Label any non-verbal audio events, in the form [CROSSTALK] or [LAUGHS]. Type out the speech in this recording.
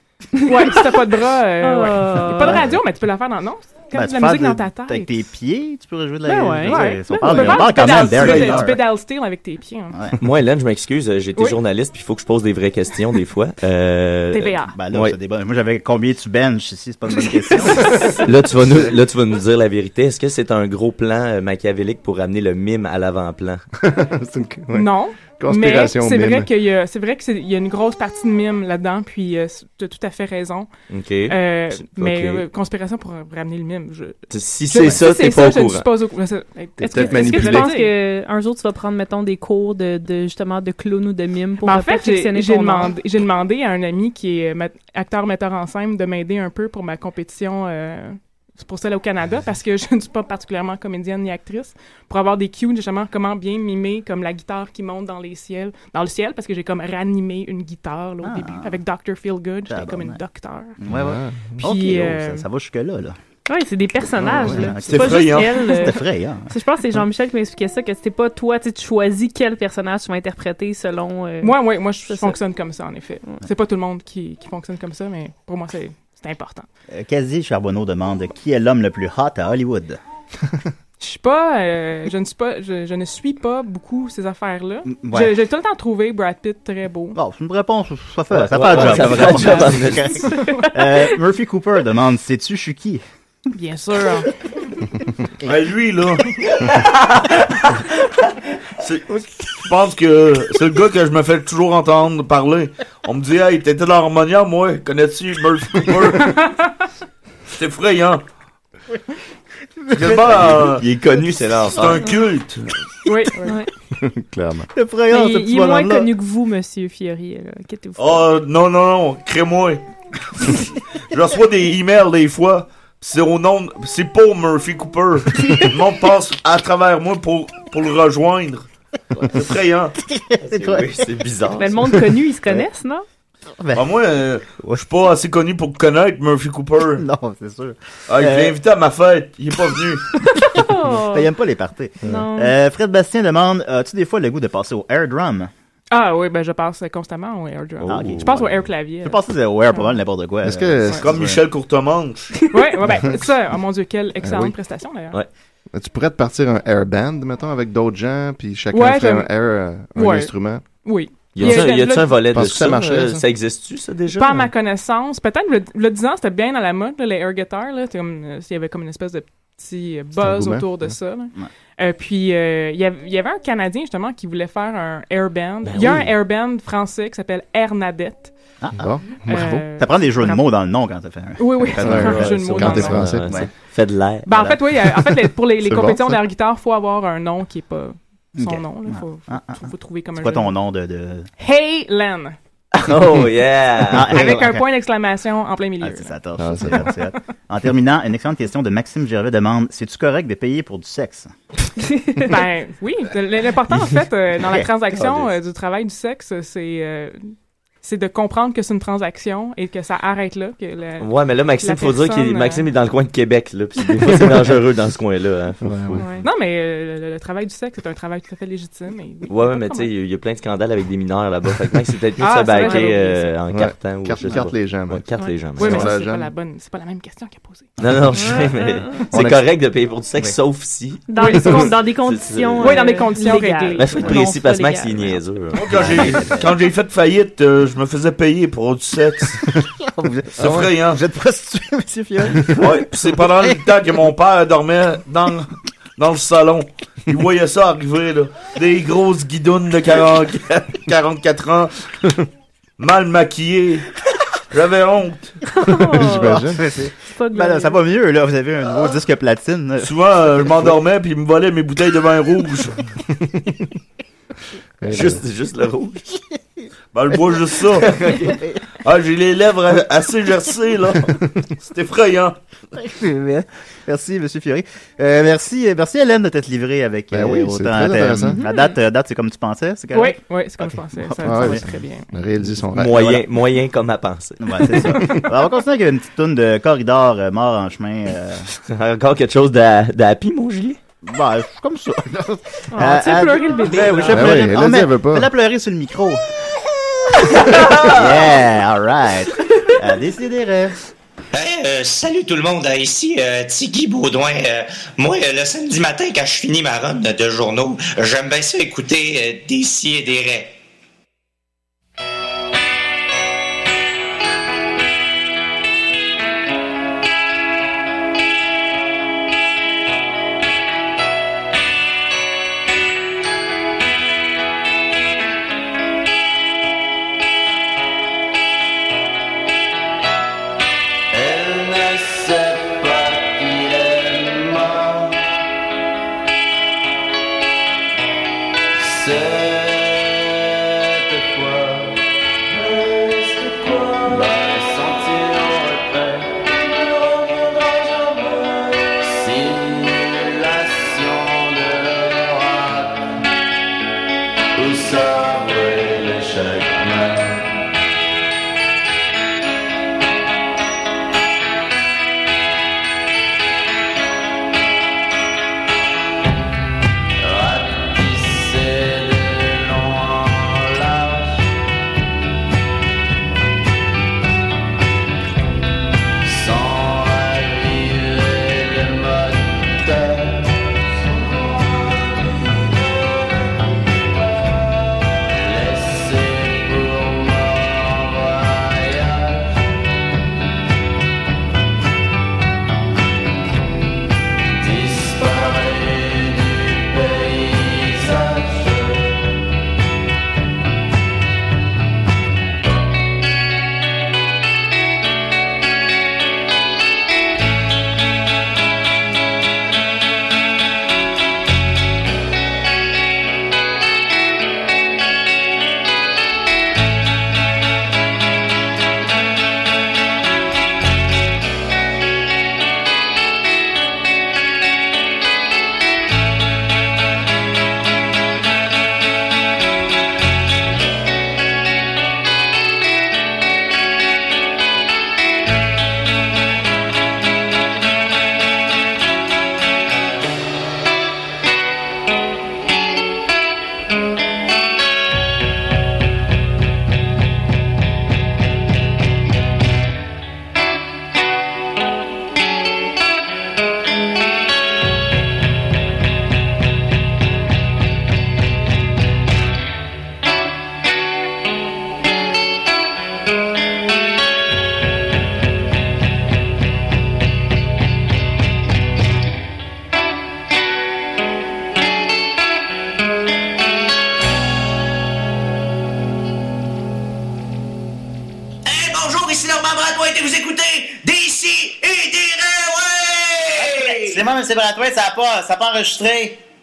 Ouais, si t'as pas de bras, euh, ouais. Ah. T'as Pas de radio, mais tu peux la faire dans. Non, c'est comme Ben, de tu la fais musique de- dans ta tête. Avec tes pieds, tu peux rejouer de la. Ben je ouais, veux ouais. dire, Ben, on parle- tu peux on parle faire quand même du d'Air pedal- Guitar. Du pedal steel avec tes pieds. hein. [LAUGHS] Moi, Hélène, je m'excuse, euh, j'étais Oui. journaliste, puis il faut que je pose des vraies questions des fois. Euh, TVA. Ben là, c'est des bonnes- Moi, j'avais combien tu benches ici, c'est pas [LAUGHS] une bonne question. [LAUGHS] Là tu, vas nous, là, tu vas nous dire la vérité. Est-ce que c'est un gros plan euh, machiavélique pour amener le mime à l'avant-plan? Non. Mais c'est Conspiration mime. vrai qu'il y a, c'est vrai que c'est- il y a une grosse partie de mime là-dedans, puis euh, tu as tout à fait raison. Ok. Euh, Tu- mais ok. euh, conspiration pour ramener le mime. Je... Tu- si Je- c'est ça, t'es pas au je courant. suis pas au courant. Ça- T'es Est-ce que, est-ce que tu penses qu'un jour tu vas prendre, mettons, des cours de, de, justement de clown ou de mime pour Ben, en euh, fait, j'ai perfectionner j'ai ton art? demandé, j'ai demandé à un ami qui est ma- acteur metteur en scène de m'aider un peu pour ma compétition. euh, c'est pour celle au Canada parce que [LAUGHS] je ne suis pas particulièrement comédienne ni actrice pour avoir des cues justement comment bien mimer comme la guitare qui monte dans les ciels dans le ciel parce que j'ai comme ranimé une guitare là, au début avec Dr Feelgood j'étais comme une docteur Ah. Ouais, ouais. Puis, Ok, euh, Ah, oh, ça, ça va jusque-là, là. Oui, c'est des personnages. Ouais, ouais, là. ouais. C'est pas juste effrayant. elle. euh, C'est effrayant. c'est- Je pense que c'est Jean-Michel qui m'expliquait ça, que c'était pas toi, tu sais, tu choisis quel personnage tu vas interpréter selon. euh, moi ouais, moi je c'est ça. fonctionne comme ça en effet c'est pas tout le monde qui, qui fonctionne comme ça mais pour moi c'est c'est important Euh, Casier Charbonneau demande qui est l'homme le plus hot à Hollywood. Je suis pas, euh, je ne suis pas, je, je ne suis pas beaucoup ces affaires-là. ouais. Je- J'ai tout le temps trouvé Brad Pitt très beau. Bon, c'est une réponse, ça fait, Ouais, ça fait ouais, un job. ouais, ça fait un job, en C'est correct. fait. [LAUGHS] Euh, Murphy Cooper demande Sais-tu, je suis qui [LAUGHS] Bien sûr. Ben, lui, là. C'est- Je pense que c'est le gars que je me fais toujours entendre parler. On me dit, hey, t'étais dans l'harmonium, moi. Connais-tu Murphy Cooper? c'est effrayant. C'est tellement, [LAUGHS] euh, Il est connu, c'est C'est un l'enfer. culte. Oui. Clairement. Mais Effrayant, il, il est moins connu que vous, monsieur Fiori. là. Inquiétez-vous. Oh, non, non, non, crée-moi. je reçois des emails des fois. C'est au nom. de- C'est pour Murphy Cooper. Le monde passe à travers moi pour, pour le rejoindre. C'est effrayant. C'est quoi? oui, c'est bizarre. Ben, Mais le monde connu, ils se connaissent, non? moi, euh, je suis pas assez connu pour connaître Murphy Cooper. [LAUGHS] non, c'est sûr. Ah, il Euh, l'a invité à ma fête. Il est pas venu. Ben, Il aime pas les parties. Non. Euh, Fred Bastien demande As-tu des fois le goût de passer au air drum Ah oui, ben je passe constamment au air drum. Ah, ok. Je passe au air clavier. Je pense que c'est au air, pas mal n'importe quoi. euh, Est-ce que- C'est comme Michel Courtemanche. Oui, ouais, ben ça, oh mon dieu, quelle excellente Ah oui. prestation d'ailleurs. Ben, Tu pourrais te partir un air band, mettons, avec d'autres gens, puis chacun Ouais, fait j'aime- un air, euh, un Ouais. instrument. Oui. Y a-tu un- y a-tu là- un volet de Penses-tu que ça ça? marchait, euh, ça? Ça existe-tu, ça, déjà? Pas à ma connaissance. Peut-être le, le 10 ans, c'était bien dans la mode, là, les air guitars. là. C'était comme, euh, il y avait comme une espèce de petit euh, buzz engouement, autour de ouais. ça. là. Euh, puis, euh, il y avait- il y avait un Canadien, justement, qui voulait faire un air band. il y a Ben oui. un air band français qui s'appelle Air Nadette. Ah, ah. bravo. Euh, Ça prend des jeux de mots dans le nom quand ça fait un. Oui, oui, quand ça t'as prend un euh, jeu de mots Quand dans t'es le nom. français. Ouais, ouais. Fait de l'air. Ben, en fait, oui, euh, en fait, les- pour les, [LAUGHS] les C'est bon, compétitions ça. d'air guitare, il faut avoir un nom qui n'est pas son Ok. nom. Il faut, Ah, ah, faut- faut trouver comme C'est un quoi jeu de ton mots. nom de. de... Hey Len! [LAUGHS] [LAUGHS] Oh, yeah! Ah, hey, Avec un ok. point d'exclamation en plein milieu. Ah, c'est ça, torche. Ah, c'est c'est hot, bon. c'est hot. En terminant, une excellente question de Maxime Gervais demande C'est-tu correct de payer pour du sexe [LAUGHS] ben oui, l'important en fait euh, dans la transaction Oh, euh, du travail du sexe, c'est euh, c'est de comprendre que c'est une transaction et que ça arrête là. Que la- Ouais, mais là, Maxime, la faut dire personne, que euh, Maxime est dans le coin de Québec, là. Puis des [LAUGHS] fois, c'est dangereux dans ce coin-là. hein. ouais. Non, mais euh, le, le travail du sexe, c'est un travail tout à fait légitime. et- Ouais, ouais, mais tu sais, il y a- il y a plein de scandales avec des mineurs là-bas. Fait que Max, c'est peut-être mieux Ah, de se c'est vrai, baquer j'avais oublié euh, en Ouais. cartant. ou Carte- je sais carte pas. les jambes. Ouais, carte les jambes. Oui, mais Ouais. ça, la c'est pas jambe. la bonne, c'est pas la même question qu'il a posée. Non, non, je sais, [LAUGHS] mais On c'est a- correct de payer pour du sexe, sauf si. Dans, les con- [LAUGHS] dans des conditions. Oui, dans des conditions réglées. Mais faut être précis parce que Max, il est [LAUGHS] niaiseux. Moi, quand j'ai, [LAUGHS] quand j'ai fait faillite, euh, je me faisais payer pour [LAUGHS] du sexe. Ah C'est effrayant. Vous êtes prostitué, monsieur Fiol [LAUGHS] Ouais, pis c'est pendant le temps que mon père dormait dans, dans le salon. Il voyait ça arriver, là. Des grosses guidounes de 40 44 ans, mal maquillées. J'avais honte. Oh. J'imagine. Ben là, ça va mieux, là. Vous avez un nouveau disque platine. [LAUGHS] là. Souvent, euh, je m'endormais puis il me volait mes bouteilles de vin rouge. Juste, juste le rouge. [LAUGHS] Ben, je bois juste ça. Ah, j'ai les lèvres assez gercées, là. C'est effrayant. [LAUGHS] merci, Monsieur Fiori. Euh, merci, euh, merci Hélène de t'être livrée avec euh, Ben oui, c'est autant. très euh, intéressant. La date, euh, date, c'est comme tu pensais, c'est Oui, correct? oui, c'est comme je pensais. Ça, Ah ça ouais, va très bien. On a réalisé son rêve. Moyen, voilà. moyen comme à penser. Ouais, [LAUGHS] c'est ça. Alors, on continue avec une petite toune de Corridor euh, mort en chemin. euh, Encore quelque chose d'ha- d'happy, mon Julie? bah, je suis comme ça. Ah, Ah, tu ah, sais, pleurer le bébé. Ben oui, là. je Ben pleurais. oui, elle Oh, a dit, mais- elle veut pas. mais la pleurer sur le [LAUGHS] micro. yeah, alright. À décider. Hey, euh, salut tout le monde, Euh, ici euh, Tiggy Baudouin. Euh, moi, euh, le samedi matin, quand je finis ma run de journaux, j'aime bien ça écouter euh, des si et des raies. Elle ne sait pas qu'il est mort. Cette fois, va sentir le regret. Simulation de rap. Où savourer l'échec même. Ratisser le long en large Sans raviver le moteur Laisser pour mon voyage Disparu du paysage Hey, Eh, bonjour, ici Normand Bradway et vous écoutez des si et des raies, ouais! Excusez-moi, M. Bratoit, ça n'a pas, ça a pas enregistré.